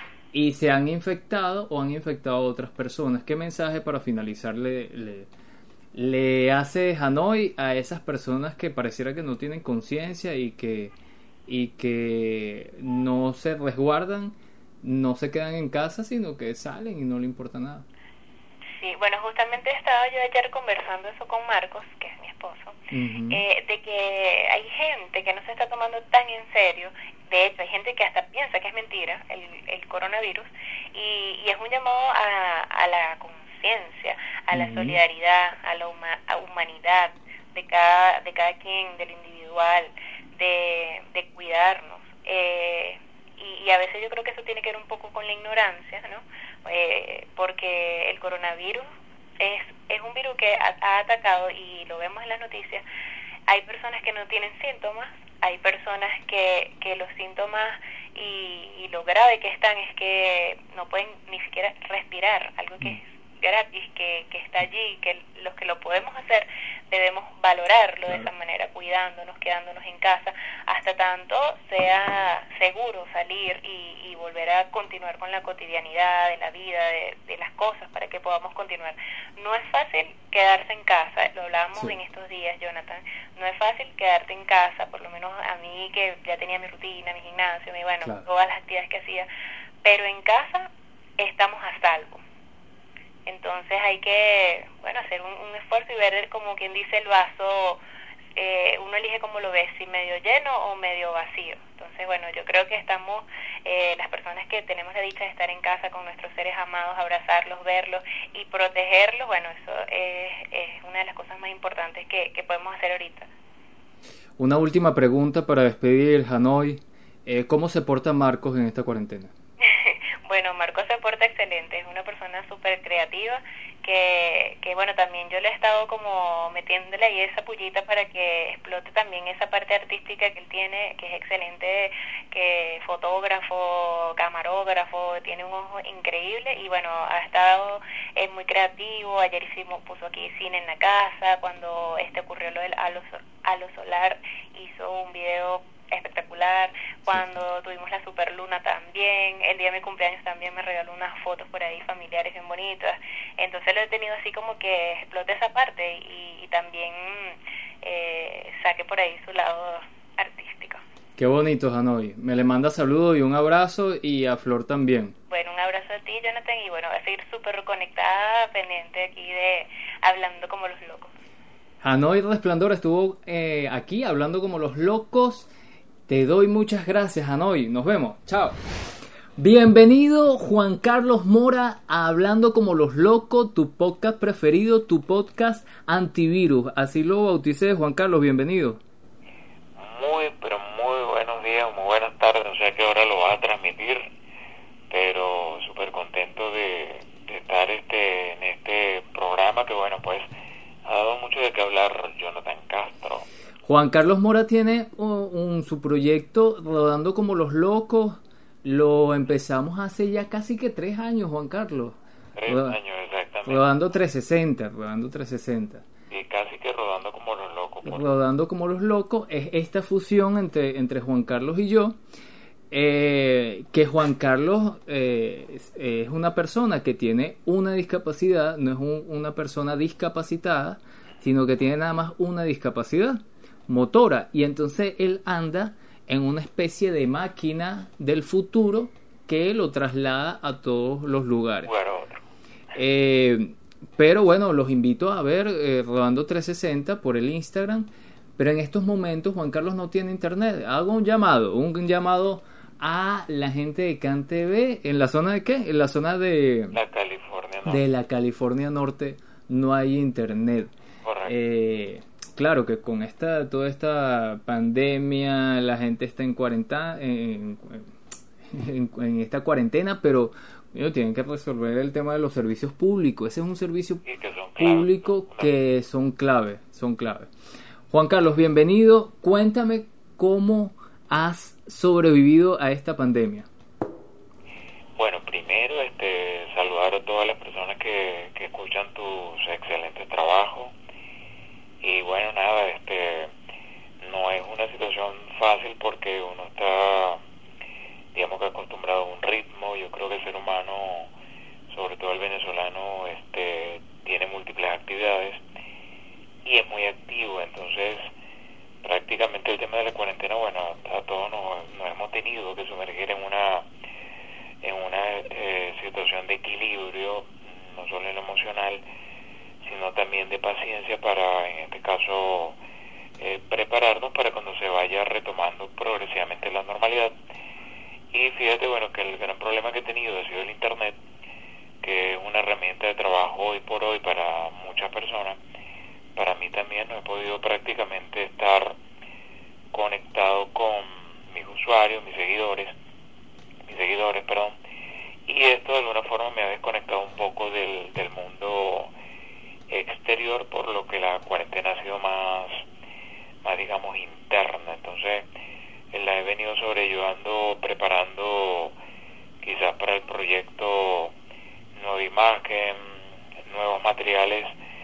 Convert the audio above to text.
y se han infectado o han infectado a otras personas. ¿Qué mensaje para finalizar le, le, hace Hanoi a esas personas que pareciera que no tienen conciencia y que, y que no se resguardan, no se quedan en casa, sino que salen y no le importa nada? Sí, bueno, justamente estaba yo ayer conversando eso con Marcos, que es mi esposo, eh, de que hay gente que no se está tomando tan en serio, de hecho hay gente que hasta piensa que es mentira el, el coronavirus, y, y es un llamado a, a la conciencia, a la solidaridad, a la humanidad de cada, de cada quien, del individual, de, de cuidarnos. Eh, y, y a veces yo creo que eso tiene que ver un poco con la ignorancia, ¿no? Eh, porque el coronavirus es, es un virus que ha, atacado y lo vemos en las noticias. Hay personas que no tienen síntomas, hay personas que, que los síntomas y, y lo grave que están es que no pueden ni siquiera respirar, algo que es gratis, que, que está allí, que los que lo podemos hacer debemos valorarlo de esa manera, cuidándonos, quedándonos en casa, hasta tanto sea seguro salir y, y volver a continuar con la cotidianidad de la vida, de, de, las cosas, para que podamos continuar. No es fácil quedarse en casa, lo hablábamos en estos días, Jonathan, no es fácil quedarte en casa, por lo menos a mí que ya tenía mi rutina, mi gimnasio, mi, bueno, todas las actividades que hacía, pero en casa estamos a salvo entonces hay que, bueno, hacer un, esfuerzo y ver como quien dice el vaso, eh, uno elige como lo ve, si medio lleno o medio vacío. Entonces, bueno, yo creo que estamos, eh, las personas que tenemos la dicha de estar en casa con nuestros seres amados, abrazarlos, verlos y protegerlos, bueno, eso es, es una de las cosas más importantes que, que podemos hacer ahorita. Una última pregunta para despedir, Hanoi. Eh, ¿Cómo se porta Marcos en esta cuarentena? Bueno, Marco se porta excelente, es una persona súper creativa que, que, bueno, también yo le he estado como metiéndole ahí esa pullita para que explote también esa parte artística que él tiene, que es excelente, que fotógrafo, camarógrafo, tiene un ojo increíble y bueno, ha estado, es muy creativo, ayer hicimos, puso aquí cine en la casa, cuando este ocurrió lo del halo, halo solar, hizo un video espectacular. Cuando tuvimos la superluna también, el día de mi cumpleaños también me regaló unas fotos por ahí familiares bien bonitas. Entonces lo he tenido así como que explote esa parte y, también eh, saque por ahí su lado artístico. Qué bonito, Hanoi. Me le manda saludos y un abrazo y a Flor también. Bueno, un abrazo a ti, Jonathan, y bueno, voy a seguir súper conectada, pendiente aquí de Hablando como los locos. Hanoi Resplandor estuvo eh, aquí hablando como los locos te doy muchas gracias, Hanoi. Nos vemos. Chao. Bienvenido Juan Carlos Mora a Hablando como los locos, tu podcast preferido, tu podcast antivirus. Así lo bauticé, Juan Carlos, bienvenido. Muy, pero muy buenos días, muy buenas tardes, no sé a qué hora lo vas a transmitir, pero súper contento de, de, estar este, en este programa que bueno, pues ha dado mucho de qué hablar Jonathan Castro Juan Carlos Mora tiene un, su proyecto rodando como los locos. Lo empezamos hace ya casi que tres años, Juan Carlos. Tres años, exactamente. Rodando 360, rodando 360. Y casi que rodando como los locos. rodando como los locos es esta fusión entre, entre Juan Carlos y yo. Eh, que Juan Carlos eh, es, es una persona que tiene una discapacidad, no es un- una persona discapacitada, sino que tiene nada más una discapacidad motora. Y entonces él anda en una especie de máquina del futuro que lo traslada a todos los lugares. Eh, pero bueno, los invito a ver eh, Rodando 360 por el Instagram. Pero en estos momentos Juan Carlos no tiene internet. Hago un llamado, un llamado a la gente de CanTV. ¿En la zona de qué? En la zona de, La California, ¿no? de la California Norte no hay internet. Correcto. Eh, claro que con esta toda esta pandemia la gente está en cuarentena en, en- en esta cuarentena pero ellos tienen que resolver el tema de los servicios públicos. Ese es un servicio que público que son clave son clave. Juan Carlos bienvenido. Cuéntame cómo has sobrevivido a esta pandemia. Bueno, primero este, saludar a todas las personas que, que escuchan tus excelentes trabajos. Y bueno, nada, este, no es una situación fácil porque uno está, digamos que acostumbrado a un ritmo. Yo creo que el ser humano, sobre todo el venezolano, este, tiene múltiples actividades y es muy activo. Entonces, prácticamente el tema de la cuarentena, bueno, a todos nos, nos hemos tenido que sumergir en una en una eh, situación de equilibrio, no solo en lo emocional, sino también de paciencia para, en este caso, eh, prepararnos para cuando se vaya retomando progresivamente la normalidad. Y fíjate, bueno, que el gran problema que he tenido ha sido el Internet, que es una herramienta de trabajo hoy por hoy para muchas personas. Para mí también no he podido prácticamente estar conectado con mis usuarios, mis seguidores, mis seguidores, perdón, y esto de alguna forma me ha desconectado un poco del, del mundo exterior, por lo que la cuarentena ha sido más, más digamos, interna. Entonces, la he venido sobrellevando, preparando quizás para el proyecto nueva imagen, nuevos materiales,